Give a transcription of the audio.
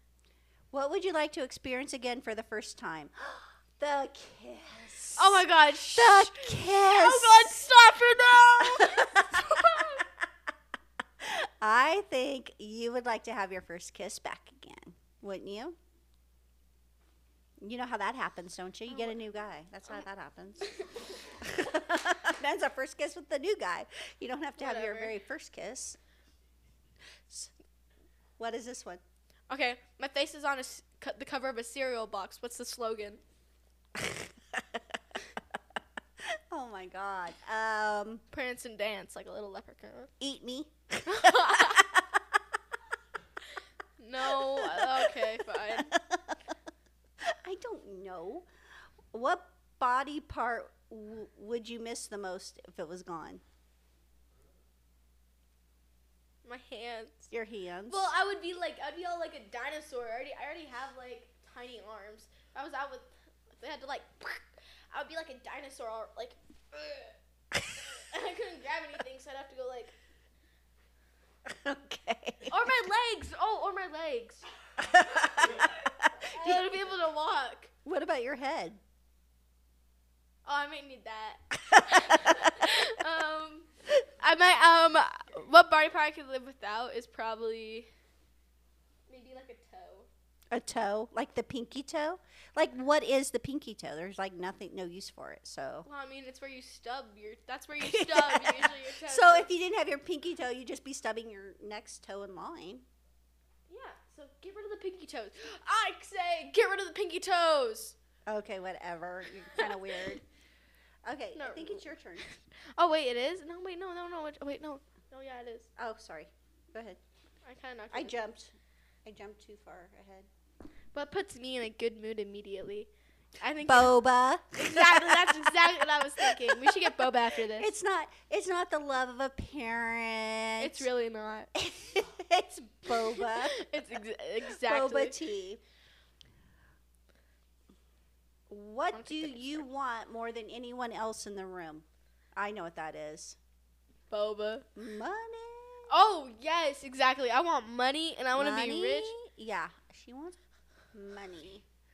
What would you like to experience again for the first time? the kiss. Oh my god. Shh. The kiss. Oh god, stop her now. I think you would like to have your first kiss back again, wouldn't you? You know how that happens, don't you? You get a new guy. That's how that happens. That's our first kiss with the new guy. You don't have to have your Whatever. very first kiss. S- What is this one? okay, my face is on a s co- the cover of a cereal box. What's the slogan? oh my god. Um, Prance and dance like a little leprechaun. eat me. No. uh, okay, fine. I don't know. What body part w- would you miss the most if it was gone? My hands. Your hands. Well, I would be like I'd be all like a dinosaur. I already I already have like tiny arms. If I was out with if they had to like I would be like a dinosaur all, like and I couldn't grab anything, so I'd have to go like okay. or my legs. Oh, or my legs. I would not be able to walk. what about your head? Oh, I might need that. um, I might. Um, what body part I could live without is probably maybe like a toe. A toe, like the pinky toe. Like, what is the pinky toe? There's like nothing, no use for it. So, Well, I mean, it's where you stub your. That's where you stub usually your toe. so if you didn't have your pinky toe, you'd just be stubbing your next toe in line. yeah, so get rid of the pinky toes. I say get rid of the pinky toes. Okay, whatever. You're kind of weird. Okay, I No. think it's your turn. Oh wait, it is. No, wait, no, no, no. Wait, wait no. No, yeah, it is. Oh, sorry. Go ahead. I kind of knocked. I it. jumped. I jumped too far ahead. What puts me in a good mood immediately? I think Boba. exactly. That's exactly what I was thinking. We should get Boba after this. It's not. It's not the love of a parent. It's really not. it's boba. it's ex- exactly. Boba tea. What Don't do you think it's you want more than anyone else in the room? I know what that is. Boba. Money. Oh yes, exactly. I want money and I want to be rich. Money? Yeah, she wants money.